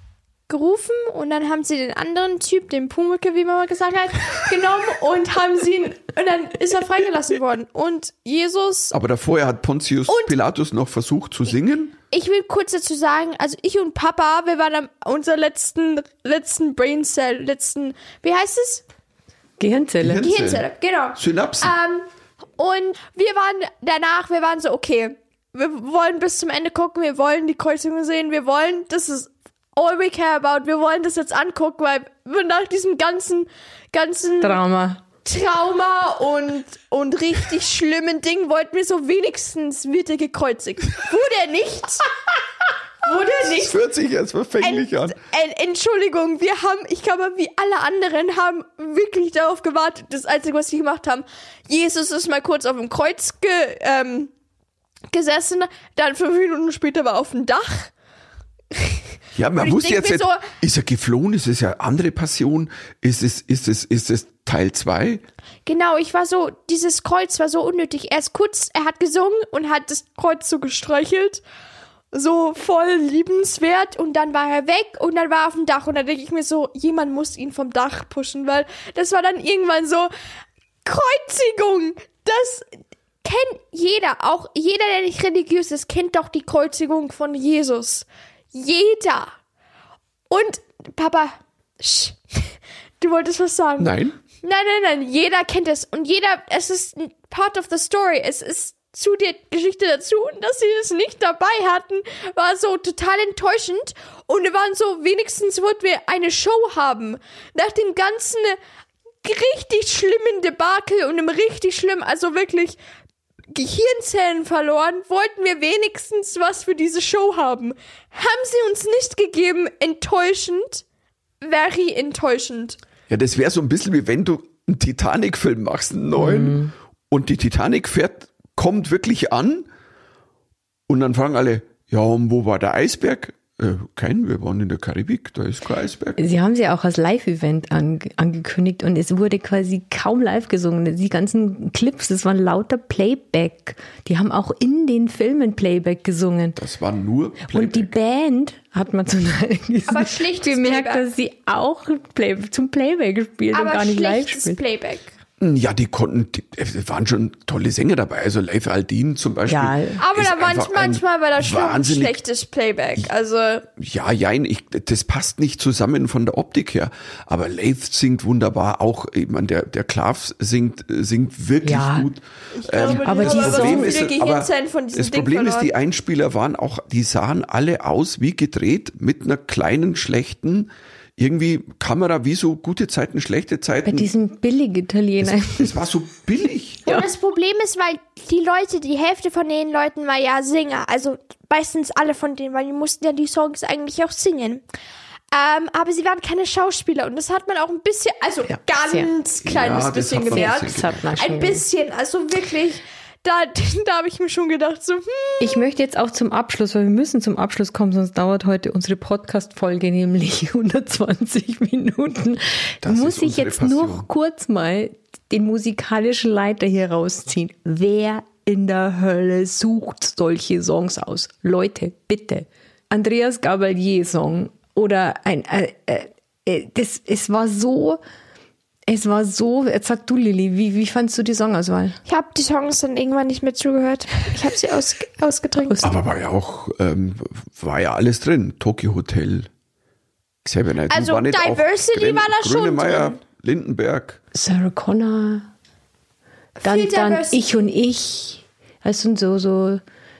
gerufen und dann haben sie den anderen Typ, den Pumucke, wie man mal gesagt hat, genommen und haben sie ihn, und dann ist er freigelassen worden. Und Jesus Aber davor hat Pontius Pilatus noch versucht zu singen. Ich will kurz dazu sagen, also ich und Papa, wir waren am unser letzten letzten Brain Cell, letzten, wie heißt es? Gehirnzelle. Gehirn- Gehirnzelle, genau. Synapsen. Ähm, und wir waren danach, wir waren so, okay, wir wollen bis zum Ende gucken, wir wollen die Kreuzung sehen, wir wollen, das ist all we care about, wir wollen das jetzt angucken, weil wir nach diesem ganzen, ganzen Drama. Trauma und, und richtig schlimmen Ding wollten wir so wenigstens wird er gekreuzigt. Wurde er nicht? Wurde er Das nicht? hört sich jetzt verfänglich an. Ent, Ent, Entschuldigung, wir haben, ich glaube, wie alle anderen haben wirklich darauf gewartet. Das Einzige, was sie gemacht haben, Jesus ist mal kurz auf dem Kreuz ge, ähm, gesessen, dann fünf Minuten später war er auf dem Dach. Ja, man wusste jetzt nicht, so- ist er geflohen? Ist es ja andere Passion? Ist es, ist es, ist es Teil 2? Genau, ich war so, dieses Kreuz war so unnötig. Er ist kurz, er hat gesungen und hat das Kreuz so gestreichelt. So voll liebenswert und dann war er weg und dann war er auf dem Dach und dann denke ich mir so, jemand muss ihn vom Dach pushen, weil das war dann irgendwann so Kreuzigung. Das kennt jeder, auch jeder, der nicht religiös ist, kennt doch die Kreuzigung von Jesus. Jeder. Und Papa, sch, du wolltest was sagen. Nein? Nein, nein, nein, jeder kennt es. Und jeder, es ist ein part of the story. Es ist zu der Geschichte dazu. Und dass sie es nicht dabei hatten, war so total enttäuschend. Und wir waren so, wenigstens wollten wir eine Show haben. Nach dem ganzen richtig schlimmen Debakel und einem richtig schlimmen, also wirklich Gehirnzellen verloren, wollten wir wenigstens was für diese Show haben. Haben sie uns nicht gegeben. Enttäuschend. Very enttäuschend. Ja, das wäre so ein bisschen wie wenn du einen Titanic-Film machst, einen neuen, und die Titanic fährt, kommt wirklich an und dann fragen alle, ja, und wo war der Eisberg? Äh, kein, wir waren in der Karibik, da ist kein Eisberg. Sie haben sie auch als Live-Event ange angekündigt und es wurde quasi kaum live gesungen. Die ganzen Clips, das waren lauter Playback. Die haben auch in den Filmen Playback gesungen. Das war nur Playback. Und die Band hat man zum Teil Aber gemerkt, Playback. dass sie auch Play zum Playback gespielt und Aber gar nicht live schlechtes spielt. Playback. Ja, die konnten, die, es waren schon tolle Sänger dabei, also Leif Aldin zum Beispiel. Ja. Aber da war manchmal war das schon schlechtes Playback. Also Ja, jein, ich, das passt nicht zusammen von der Optik her. Aber Leif singt wunderbar, auch, ich meine, der, der Klav singt, singt wirklich Ja. gut. glaube, aber die die haben so ist, diesem das Ding Problem ist, die Einspieler waren auch, die sahen alle aus wie gedreht mit einer kleinen, schlechten, irgendwie Kamera wie so gute Zeiten, schlechte Bei Zeiten. diesem billig Italiener. Das war so billig. Und das Problem ist, weil die Leute, die Hälfte von den Leuten war ja Sänger. Also meistens alle von denen, weil die mussten ja die Songs eigentlich auch singen. Ähm, aber sie waren keine Schauspieler und das hat man auch ein bisschen, also Ja, ganz kleines Ja, bisschen man gemerkt. man Ein bisschen, also wirklich, da, da habe ich mir schon gedacht, so, hm, Ich möchte jetzt auch zum Abschluss, weil wir müssen zum Abschluss kommen, sonst dauert heute unsere Podcast-Folge nämlich 120 Minuten. Das Muss ich jetzt Passion. noch kurz mal den musikalischen Leiter hier rausziehen. Wer in der Hölle sucht solche Songs aus? Leute, bitte. Andreas Gabalier Song oder ein, äh, äh, äh, das, es war so, es war so, jetzt sag du Lilly, wie, wie fandst du die Songauswahl? ich habe die Songs dann irgendwann nicht mehr zugehört. Ich habe sie aus, ausgedrängt. Aber war ja auch, ähm, war ja alles drin. Tokyo Hotel. Xavier Also war Diversity war da schon drin. Lindenberg. Sarah Connor, dann, Viel dann Diversity. ich und ich. Weißt du, so, so,